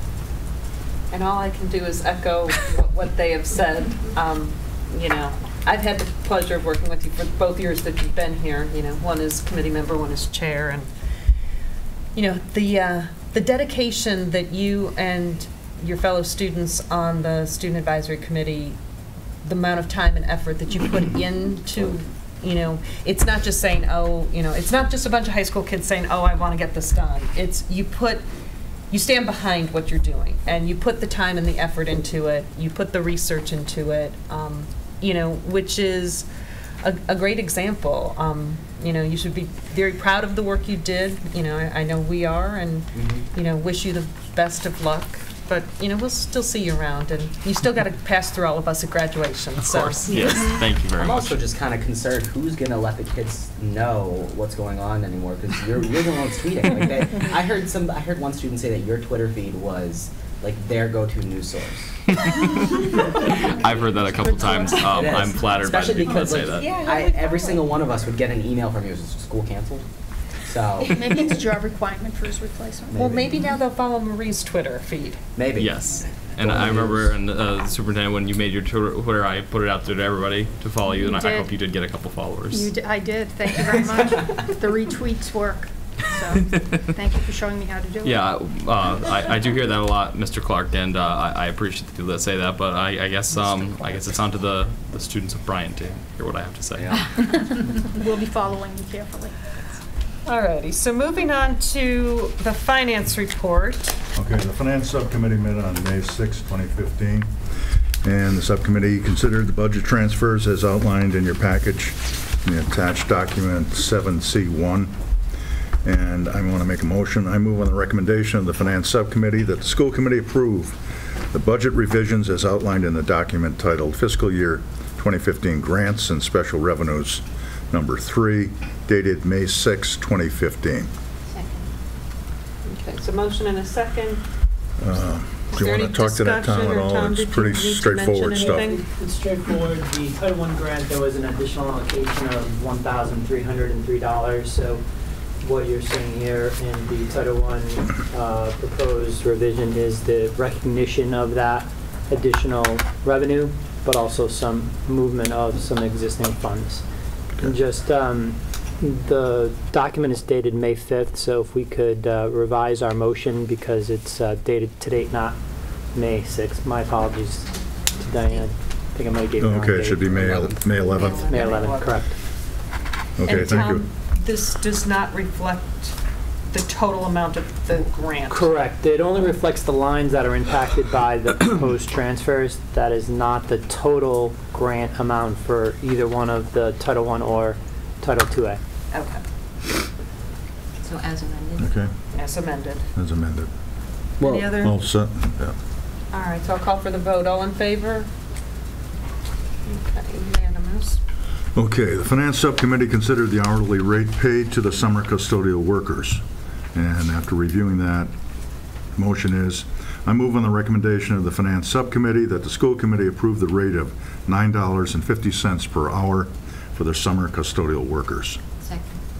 And all I can do is echo what- what they have said. Um, You know, I've had the pleasure of working with you for both years that you've been here, you know, one is committee member, one is chair, and, you know, the, uh, the dedication that you and your fellow students on the Student Advisory Committee, the amount of time and effort that you put into, you know, it's not just saying, oh, you know, it's not just a bunch of high school kids saying, oh, I want to get this done. It's, you put you stand behind what you're doing and you put the time and the effort into it you put the research into it um, you know which is a, a great example um, you know you should be very proud of the work you did you know i, I know we are and you know wish you the best of luck but you know we'll still see you around and you still got to pass through all of us at graduation Of so course, yes, thank you very I'm much. also just kind of concerned who's going to let the kids know what's going on anymore because you're, you're the one tweeting. Like that, I heard some. I heard one student say that your Twitter feed was like their go-to news source. I've heard that a couple times. Um, It is. I'm flattered by the Especially people that because, say that. like, Yeah, I, that'd be every fun. single one of us would get an email from you. Is school canceled? So Maybe it's a job requirement for his replacement. well maybe now they'll follow marie's twitter feed maybe Yes. And Don't I remember, use- and uh, Superintendent, when you made your Twitter, Twitter, I put it out there to everybody to follow you, You and I- I did. hope you did get a couple followers. You, d- I did, thank you very much. The retweets work, so thank you for showing me how to do it. Yeah, uh, I, I do hear that a lot, Mr. Clark, and uh, I, I appreciate the people that say that. But I, I guess um, I guess it's on to the, the students of Bryant to hear what I have to say. We'll be following you carefully. Alrighty, so moving on to the finance report. Okay, the Finance Subcommittee met on May 6, 2015, and the subcommittee considered the budget transfers as outlined in your package, in the attached document 7C1. And I want to make a motion. I move on the recommendation of the Finance Subcommittee that the School Committee approve the budget revisions as outlined in the document titled Fiscal Year 2015 Grants and Special Revenues Number 3, dated May 6, 2015. Okay, so motion and a second. Uh, Do you want to talk to that Tom at all? It's pretty straightforward stuff. It's straightforward. The Title I grant, there was an additional allocation of $1,303. So what you're seeing here in the Title I uh, proposed revision is the recognition of that additional revenue, but also some movement of some existing funds. And just, um, the document is dated May 5th, so if we could uh, revise our motion because it's uh, dated to date, not May 6th. My apologies to Diane. I think I might have gave the wrong Okay, it should be date. May el- May 11th. May 11th, correct. Okay, thank you. this does not reflect the total amount of the grant. Correct. It only reflects the lines that are impacted by the proposed transfers. That is not the total grant amount for either one of the Title I or Title IIA. Okay, So as amended. Okay, as amended. as amended. Any other? Well, All so, yeah. right, so I'll call for the vote. All in favor? Okay, unanimous. Okay, the Finance Subcommittee considered the hourly rate paid to the summer custodial workers. And after reviewing that, motion is, I move on the recommendation of the Finance Subcommittee that the School Committee approve the rate of $9.50 per hour for the summer custodial workers. Second.